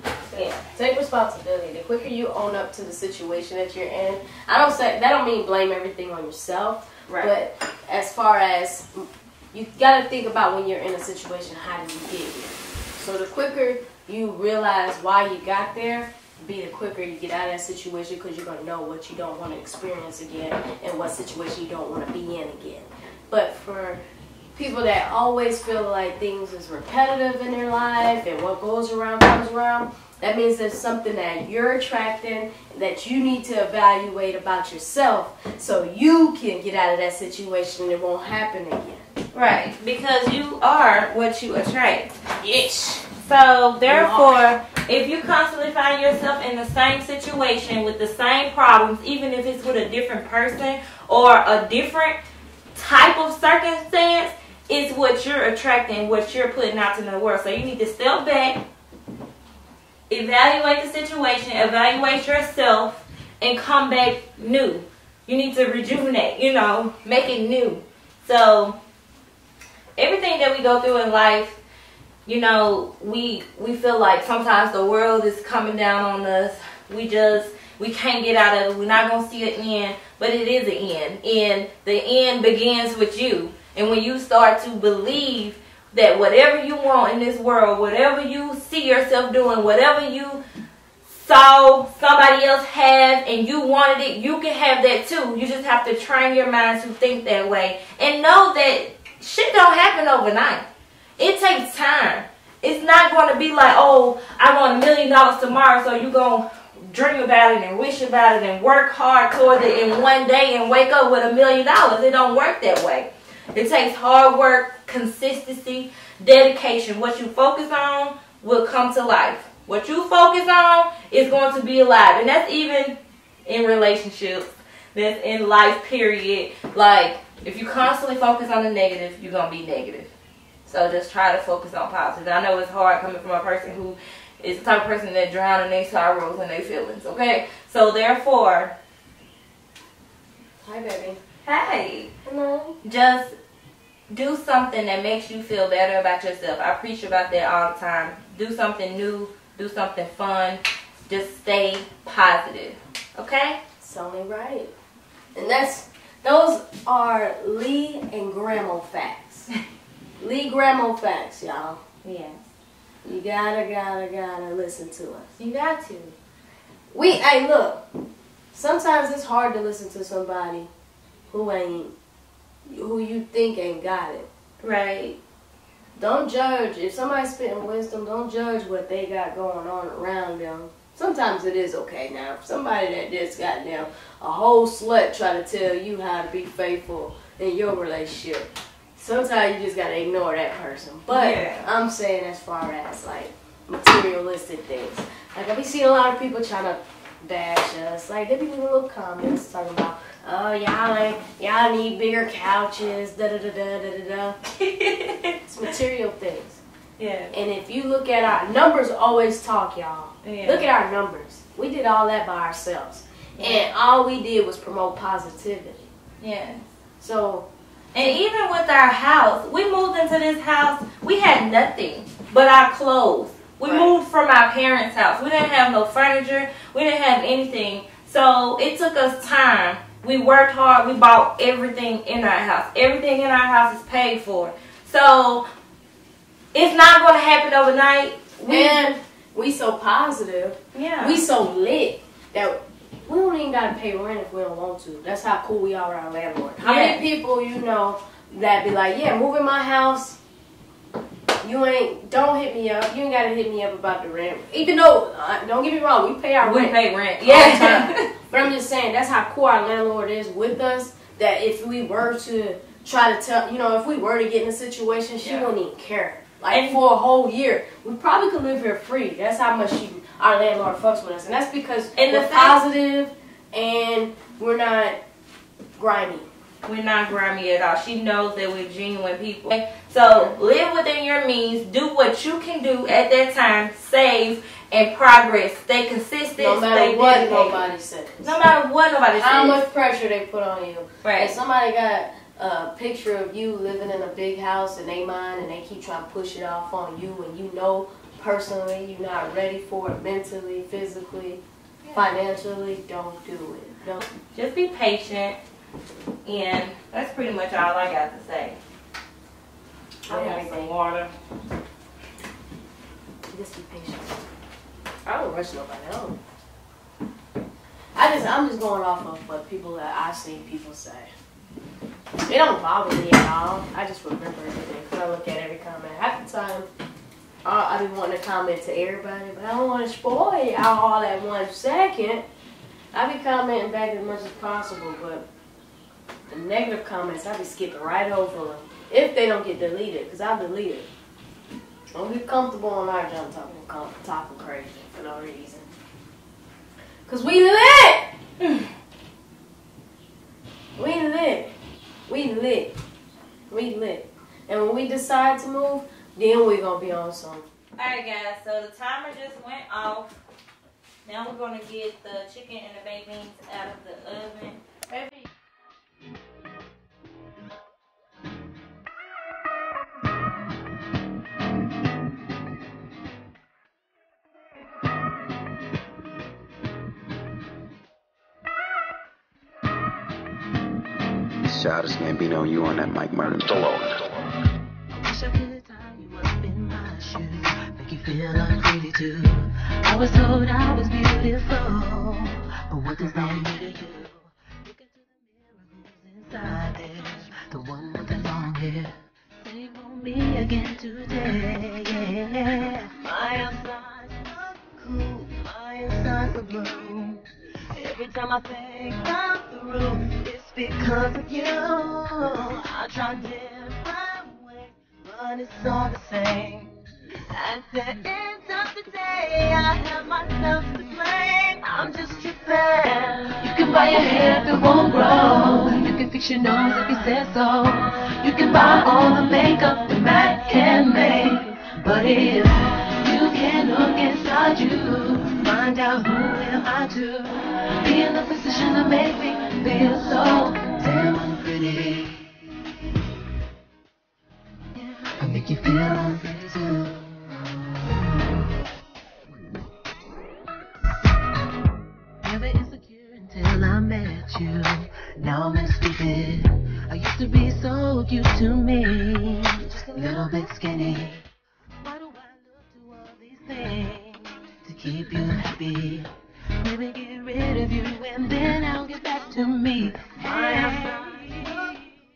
Yeah. Take responsibility. The quicker you own up to the situation that you're in, I don't say that don't mean blame everything on yourself. Right. But as far as you got to think about when you're in a situation, how did you get here? So the quicker you realize why you got there, be the quicker you get out of that situation because you're gonna know what you don't want to experience again and what situation you don't want to be in again. But for people that always feel like things is repetitive in their life and what goes around comes around, that means there's something that you're attracting that you need to evaluate about yourself so you can get out of that situation and it won't happen again. Right, because you are what you attract. Yes. So therefore, if you constantly find yourself in the same situation with the same problems, even if it's with a different person or a different type of circumstance, it's what you're attracting, what you're putting out to the world. So you need to step back, evaluate the situation, evaluate yourself, and come back new. You need to rejuvenate, you know, make it new. So everything that we go through in life, you know, we we feel like sometimes the world is coming down on us. We just we can't get out of it. We're not gonna see an end, but it is an end. And the end begins with you. And when you start to believe that whatever you want in this world, whatever you see yourself doing, whatever you saw somebody else have and you wanted it, you can have that too. You just have to train your mind to think that way and know that shit don't happen overnight. It takes time. It's not going to be like, oh, I want a million dollars tomorrow, so you're going to dream about it and wish about it and work hard toward it in one day and wake up with a million dollars. It don't work that way. It takes hard work, consistency, dedication. What you focus on will come to life. What you focus on is going to be alive. And that's even in relationships. That's in life, period. Like, if you constantly focus on the negative, you're going to be negative. So just try to focus on positive. I know it's hard coming from a person who is the type of person that drown in their sorrows and their feelings, okay? So therefore, Hi, baby. hey, Hello. just do something that makes you feel better about yourself. I preach about that all the time. Do something new, do something fun. Just stay positive. Okay? It's only right. And that's those are Lee and Grandma facts. Lee Grandma facts, y'all. Yes. You gotta, gotta, gotta listen to us. You got to. We, hey, look. Sometimes it's hard to listen to somebody who ain't, who you think ain't got it. Right. Don't judge. If somebody's spitting wisdom, don't judge what they got going on around them. Sometimes it is okay now. If somebody that just got down a whole slut try to tell you how to be faithful in your relationship, sometimes you just gotta ignore that person. But Yeah. I'm saying as far as like materialistic things, like I be seeing a lot of people trying to bash us. Like they be leaving little comments talking about, oh y'all ain't y'all need bigger couches, da da da da da da da. It's material things. Yeah. And if you look at our numbers, always talk, y'all. Yeah. Look at our numbers. We did all that by ourselves, and all we did was promote positivity. Yeah. So And even with our house, we moved into this house, we had nothing but our clothes. We Right. moved from our parents' house. We didn't have no furniture. We didn't have anything. So it took us time. We worked hard. We bought everything in our house. Everything in our house is paid for. So it's not going to happen overnight. We, and we so positive, yeah. we so lit that we don't even gotta pay rent if we don't want to. That's how cool we are our landlord. How Yeah. many people you know that be like, yeah, move in my house. You ain't don't hit me up. You ain't gotta hit me up about the rent. Even though uh, don't get me wrong, we pay our we rent. pay rent. Yeah. Yeah. but I'm just saying that's how cool our landlord is with us. That if we were to try to tell, you know, if we were to get in a situation, she Yeah. wouldn't even care. Like for a whole year, we probably could live here free. That's how much she, our landlord fucks with us, and that's because And the we're positive and we're not grimy. We're not grimy at all. She knows that we're genuine people. So live within your means. Do what you can do at that time. Save and progress. Stay consistent. No matter stay what dedicated. nobody says. No matter what nobody says. how much pressure they put on you. Right. If somebody got a picture of you living in a big house and they mind and they keep trying to push it off on you and you know personally you're not ready for it mentally, physically, financially, don't do it. Don't. Just be patient. And that's pretty much all I got to say. I'm gonna some water. Just be patient. I don't rush nobody. I don't. I just, I'm just going off of what people that I've seen people say. It don't bother me at all. I just remember everything because I look at every comment. Half the time, I, I be wanting to comment to everybody, but I don't want to spoil y'all all at one second. I be commenting back as much as possible, but the negative comments, I be skipping right over them if they don't get deleted, because I delete it. Don't get comfortable on our jump talking, talking crazy for no reason. Cause we lit. we lit. We lit. We lit. And when we decide to move, then we're gonna be on some. Alright guys, so the timer just went off. Now we're gonna get the chicken and the baked beans out of the oven. Childish Gambino, you on that Mike Murder. Stallone. Wish I could time you up in my shoes, make you feel like too. I was told I was beautiful, but what does that mean to you? Look into the mirror, who's inside there? The one with the long hair. Same on me again today. Yeah. My insides are cool, my insides blue. Every time I think I'm through, it's because of you. I try different ways, but it's all the same. At the end of the day, I have myself to blame. I'm just tripping. You can buy your hair it won't grow. You can fix your nose if you said so. You can buy all the makeup the Mac can make. But if you can't look inside you, find out who am I to be in the position to make me feel